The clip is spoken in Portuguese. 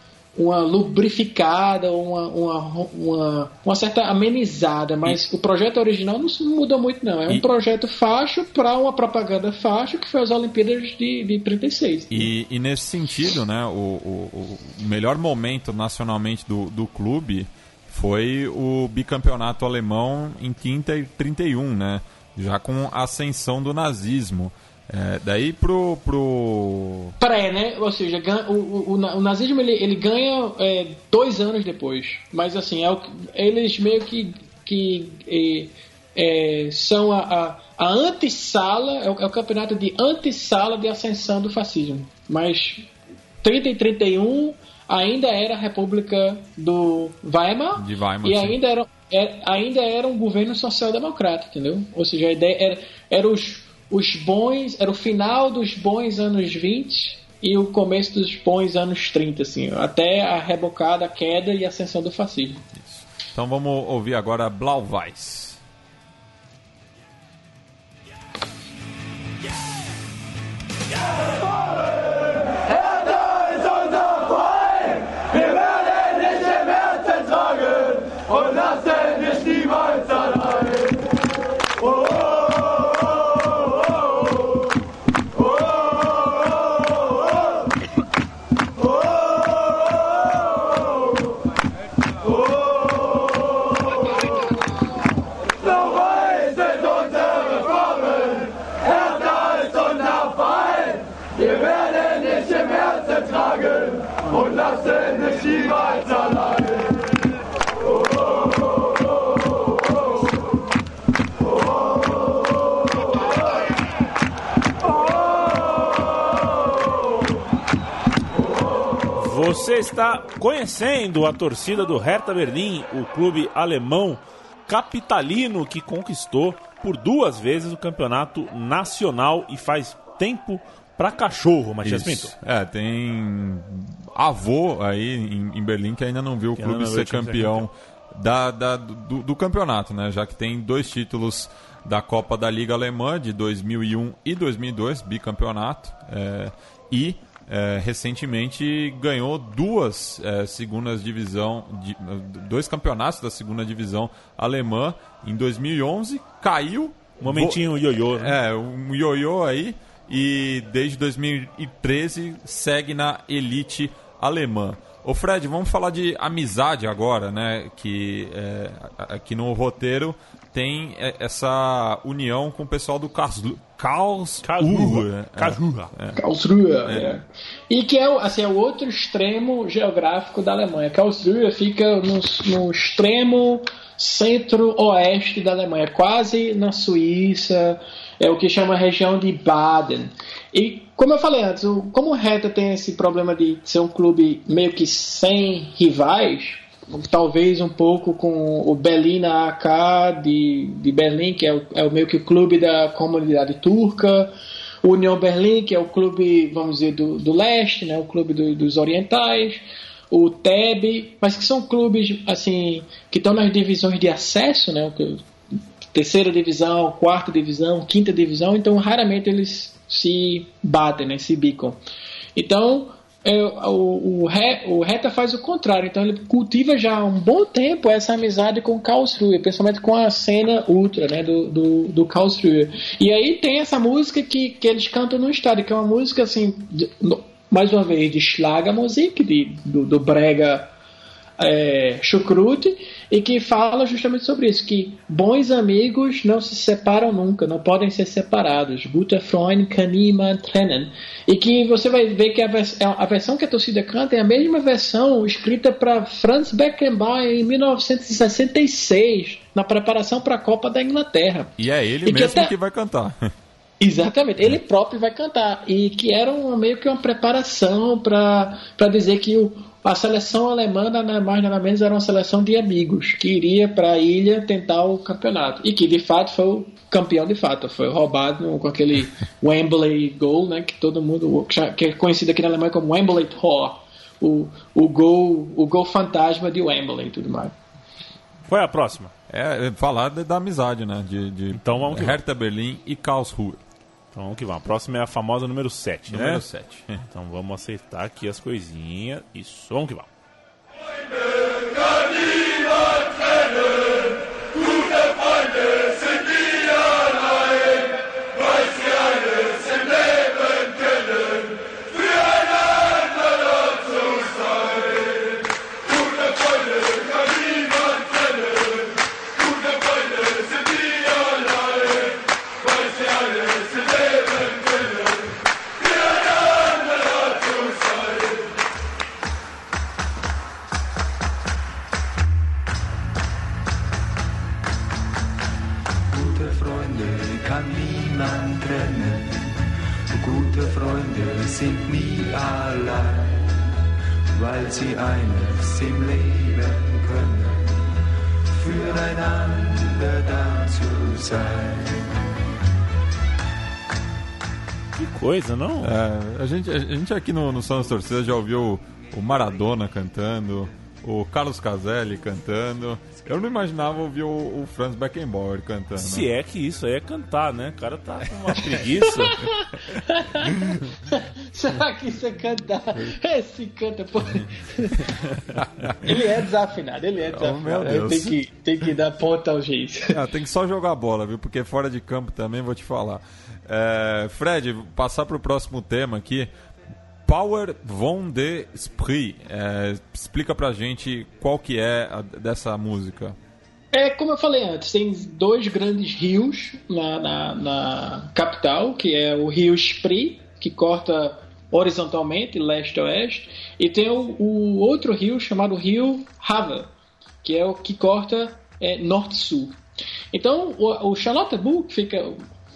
uma lubrificada, uma, uma, uma, uma, certa amenizada, mas e... o projeto original não mudou muito, não. É um projeto facho para uma propaganda facho que foi as Olimpíadas de, de 36. E, e nesse sentido, né, o, o, o melhor momento nacionalmente do, do clube foi o bicampeonato alemão em 30 e 31, né? Já com a ascensão do nazismo. É, daí pro, pro. Pré, né? Ou seja, o, o, o nazismo ele, ele ganha é, dois anos depois. Mas assim, é o, eles meio que, que é, são a, a, a antessala, é o, é o campeonato de antessala de ascensão do fascismo. Mas 30 e 31 ainda era a República do Weimar, Weimar e ainda era, era, é, ainda era um governo social-democrata, entendeu? Ou seja, a ideia era, era os os bons, era o final dos bons anos 20 e o começo dos bons anos 30, assim, até a rebocada, a queda e a ascensão do fascismo. Isso. Então vamos ouvir agora Blau-Weiß. Você está conhecendo a torcida do Hertha Berlim, o clube alemão capitalino que conquistou por duas vezes o campeonato nacional e faz tempo pra cachorro, Matias Pinto. É, tem avô aí em, em Berlim que ainda não viu o ainda clube ser time ser campeão da, da- do, do campeonato, né? Já que tem dois títulos da Copa da Liga Alemã de 2001 e 2002, bicampeonato, é, e é, recentemente ganhou duas é, segundas divisão, dois campeonatos da segunda divisão alemã. Em 2011 caiu, Momentinho ioiô, né? é, um ioiô aí. E desde 2013 segue na elite alemã. Ô Fred, vamos falar de amizade agora, né? Que é, aqui no roteiro tem é, essa união com o pessoal do Karlsruhe. Karlsruhe. É. Karlsruhe. Karlsruhe, é. E que é, o- assim, é o outro extremo geográfico da Alemanha. Karlsruhe fica no, no extremo centro-oeste da Alemanha, quase na Suíça, é o que chama a região de Baden. E, como eu falei antes, o, como o Hertha tem esse problema de ser um clube meio que sem rivais, talvez um pouco com o Berlina AK de, de Berlim, que é o, é o meio que o clube da comunidade turca, o União Berlim, que é o clube, vamos dizer, do, do leste, né, o clube do- dos orientais, o TEB, mas que são clubes assim que estão nas divisões de acesso, né, terceira divisão, quarta divisão, quinta divisão, então raramente eles se batem, né, se bicam. Então é, o, o, Re- o Reta faz o contrário, então ele cultiva já há um bom tempo essa amizade com o Karlsruhe, principalmente com a cena ultra né, do, do, do Karlsruhe. E aí tem essa música que, que eles cantam no estádio, que é uma música assim, de- no- mais uma vez, de Schlagermusik, de, do, do brega é, chucrute e que fala justamente sobre isso, que bons amigos não se separam nunca, não podem ser separados. Gute Freund kann niemand trennen. E que você vai ver que a, vers é a versão que a torcida canta é a mesma versão escrita para Franz Beckenbauer em 1966, na preparação para a Copa da Inglaterra. E é ele E que mesmo até- que vai cantar. Exatamente, ele próprio vai cantar. E que era um, meio que uma preparação para dizer que o, a seleção alemã, nada mais nada menos, era uma seleção de amigos, que iria para a ilha tentar o campeonato. E que de fato foi o campeão de fato, foi roubado no- com aquele Wembley Goal, né, que todo mundo, que é conhecido aqui na Alemanha como Wembley Tor, o, o, gol, o gol fantasma de Wembley e tudo mais. Qual é a próxima? É, é falar da, da amizade, né? De, de Então vamos que Hertha Berlim e Karlsruhe. Então vamos que vamos. A próxima é a famosa número 7, Número né? 7. Então vamos aceitar aqui as coisinhas. Isso, vamos que vamos. Weil sie eines im Leben können, füreinander da zu sein. Que coisa, não? É, a, gente, a gente aqui no, no São das Torcidas já ouviu o Maradona cantando, o Carlos Caselli cantando. Eu não imaginava ouvir o, o Franz Beckenbauer cantando. Se é que isso aí é cantar, né? O cara tá com uma preguiça. Será que isso é cantar? Esse canta, pô. Ele é desafinado, ele é Oh, meu desafinado. Deus. tem, que, tem que dar ponta ao juiz. Ah, tem que só jogar bola, viu? Porque fora de campo também vou te falar. É, Fred, passar para o próximo tema aqui. Power von de Spree. É, explica pra gente qual que é a- dessa música. É, como eu falei antes, tem dois grandes rios na, na, na capital, que é o rio Spree, que corta horizontalmente, leste a oeste, e tem o, o outro rio chamado rio Havel, que é o que corta é, norte-sul. Então, o, o Charlottenburg fica